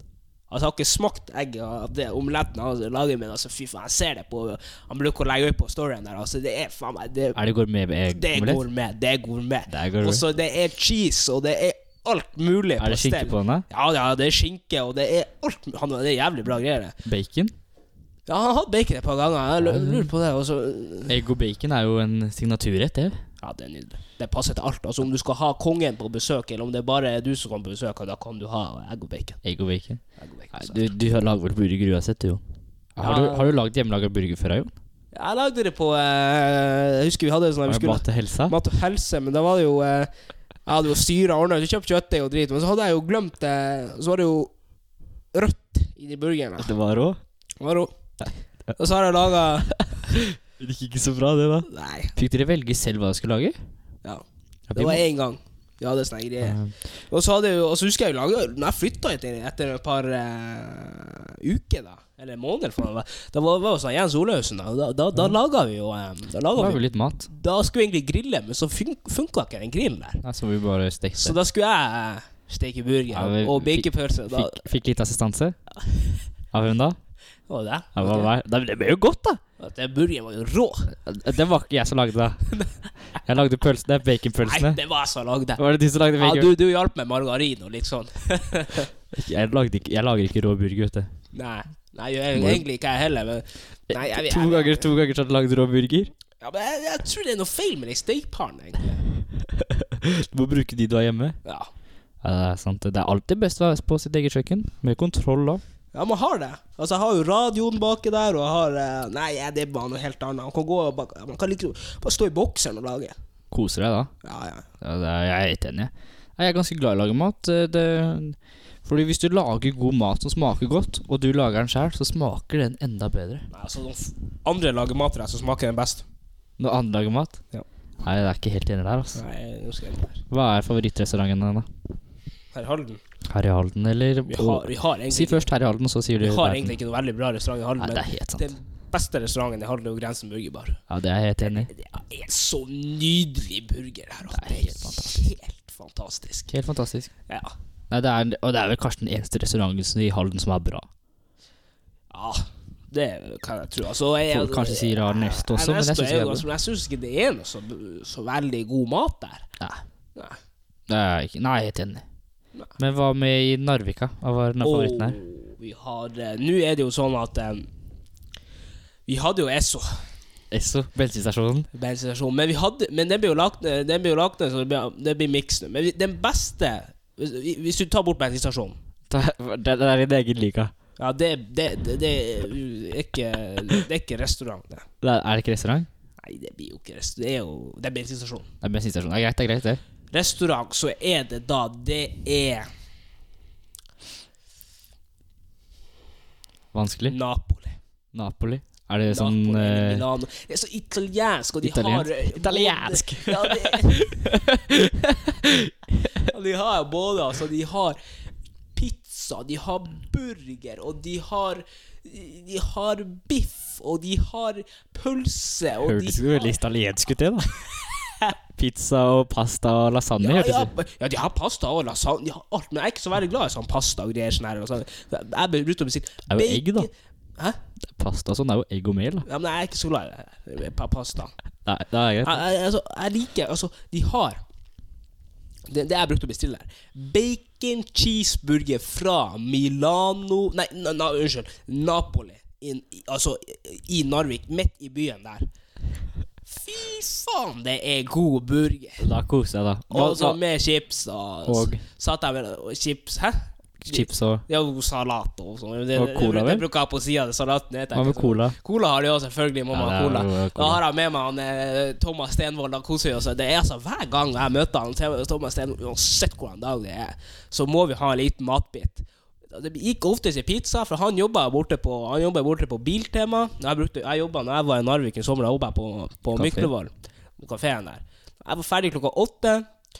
Altså, jeg har ikke smakt egg av det omeletten han lager, men altså, fy faen, jeg ser det på Han bruker å legge ut på storyen der, altså, det er faen meg Det, Er det gourmet med egg? det er omelett? gourmet. Det er gourmet. Det er gourmet. Og så det er cheese, og det er alt mulig Er det skinke stell. på den? da? Ja, ja, det er skinke, og det er alt mu- han, Det er jævlig bra greier. det. Bacon? Ja, han har hatt bacon et par ganger. Jeg lu- lurer på det. Og så Egg og bacon er jo en signaturrett, det. Ja, det er nydelig. Det passer til alt. Altså Om du skal ha kongen på besøk, eller om det bare er du som kan på besøk, da kan du ha egg og bacon. Egg og bacon. Egg og bacon altså. Nei, Du, så. du har laget vel burger uansett, du, Jon. Har, Ja. du, har du lagd hjemmelaga burger før, Jon? Jeg lagde det på eh, Jeg husker vi hadde sånn Har her, vi du skulle mat til helsa? Mat og helse, men da var det jo eh, Jeg hadde jo styra og ordna, kjøpt kjøttdeig og drit, men så hadde jeg jo glemt det. Så var det jo rødt inni burgeren. da. Det var rå. Det var jo- Og så har jeg laga Det gikk ikke så bra, det, da. Nei. Fikk dere velge selv hva dere skulle lage? Ja. Ja, vi Det var må- én gang. Ja, det er sånne greier. Ja. Og så hadde jeg, jo- og så husker jeg jo laget, Når jeg flytta hit etter et par eh, uker, da eller måneder, for meg, da var var jo sånn Jens Olaussen. Da, da, da, da laga vi jo eh, Da, Da laga har vi vi, litt mat. da skulle vi egentlig grille, men så fun funka ikke den grillen der. Nei, så må vi bare stekte. Så da skulle jeg eh, steke burger Ja, vi- og bakepølse. Da Fikk, fikk litt assistanse. Av hvem da? var det Av av meg. Nei, men Det ble jo godt, da! At den burgeren var jo rå. Det var ikke jeg som lagde det. Jeg lagde pølsene. Nei, Baconpølsene. det var jeg som lagde den. Var det du som lagde Ja, bacon? du, du hjalp med margarin og litt sånn. Jeg, lagde ikke, jeg lager ikke rå burger, vet du. Nei, nei jeg, gjør Må- egentlig ikke jeg heller, men Nei, jeg, jeg, To ganger to ganger så har du lagd rå burger. Ja, men jeg, jeg tror det er noe feil med den stekepannen, egentlig. Du må bruke de du har hjemme. Ja. Ja, det er Eh, sant. Det er alltid best å være på sitt eget kjøkken. Med kontroll da ja, man har det. Altså, jeg har jo radioen baki der, og jeg har eh, Nei, ja, det er bare noe helt annet. Man kan gå og bak, Man kan liksom bare stå i bokseren og lage. Koser deg da. Ja, ja. Ja, det er, jeg er helt enig. Nei, Jeg er ganske glad i å lage mat. Eh, Det, fordi hvis du lager god mat som smaker godt, og du lager den sjøl, så smaker den enda bedre. Nei, altså, de f- andre lager mat til deg som smaker den best. Når andre lager mat? Ja. Nei, jeg er ikke helt enig der, altså. Nei, nå skal jeg her. Hva er favorittrestauranten din, da? Her i Halden. Her i Halden, eller Vi har, vi har, Si egentlig, først her i Halden, så sier du vi har verden. egentlig ikke noe veldig bra restaurant i Nei, Halden, det men er helt sant. den beste restauranten i Halden er jo Grensen burgerbar. Ja, det er jeg helt enig i. Det er så nydelig burger her. at Det er Det er helt fantastisk. helt fantastisk. Helt fantastisk. Ja. Nei, det er, og det er vel kanskje den eneste restauranten i Halden som er bra. Ja, det kan jeg tro. Altså, jeg, Folk kanskje sier Ernesto også, men jeg synes det er jeg bra. syns Jeg synes ikke det er noe så, så veldig god mat der. Nei. Nei. Det er ikke, nei, jeg er helt enig. Nei. Men hva med i Narvika? Hva var den favoritten her? Og vi har eh, Nå er det jo sånn at eh, Vi hadde jo Esso. Esso, bensinstasjonen. Bensinstasjon. Men, vi hadde, men den blir jo lagt ned, den blir jo lagt ned så det blir, det blir miks nå. Men vi- den beste hvis, hvis du tar bort bensinstasjonen Det, det er din egen liga. Ja, det, det, det, det er ikke Det er ikke restaurant, det. Det er, er det ikke restaurant? Nei, det blir jo ikke restaurant. Det er jo Det er bensinstasjon. Det er bensinstasjon. Det er greit, det er greit, det. Restaurant, så er det da Det er Vanskelig. Napoli. Napoli. Er det sånn Napoli eller eh, Milano. Det er så italiensk, og de Italiensk. har både- Italiensk. Ja, det- Og de har jo både Altså, de har pizza, de har burger, og de har De har biff, og de har pølse, og Hørtes de jo har veldig italiensk ut, det, da. Pizza og pasta og lasagne, ja, hørtes ja, det b- ja, de har pasta og lasagne, de har alt, men jeg er ikke så veldig glad i sånn pasta og greier. Sånn her, og sånn. Jeg blir brukt opp i sitt Det er jo egg, da. Hæ? ut. Pasta og sånn er jo egg og mel, da. Ja, men jeg er ikke så glad i det her, pa- pasta. Nei, det er greit. Jeg, jeg, altså, jeg liker Altså, de har det, det jeg brukte å bestille der. Bacon cheeseburger fra Milano Nei, na, na, unnskyld. Napoli. In, i, altså i Narvik, midt i byen der. Fy faen, det er god burger. Da koser jeg, da. Hva- Og så hva- med chips og, Og? Satt jeg med og chips Hæ? chips og Ja, og salat og sånn. Det, Og det- cola, det, vel? det bruker jeg på sida av salaten. heter jeg Hva med ikke så- cola? Cola har de òg, selvfølgelig. Mamma Ja, det har er cola. jo eh, cola. Da har jeg med meg han, eh, Thomas Stenvold. Da koser vi oss. Det er altså Hver gang jeg møter han, Theo- Thomas Stenvold, uansett hvordan dag det er, så må vi ha en liten matbit. Det gikk ofte til pizza, for han jobba borte på Han jobbet borte på Biltema. Når Jeg, brukte- jeg jobbet når jeg var i Narvik en sommer, da jobbet jeg på, på Kafé. Myklevål, kafeen der. Jeg var ferdig klokka åtte.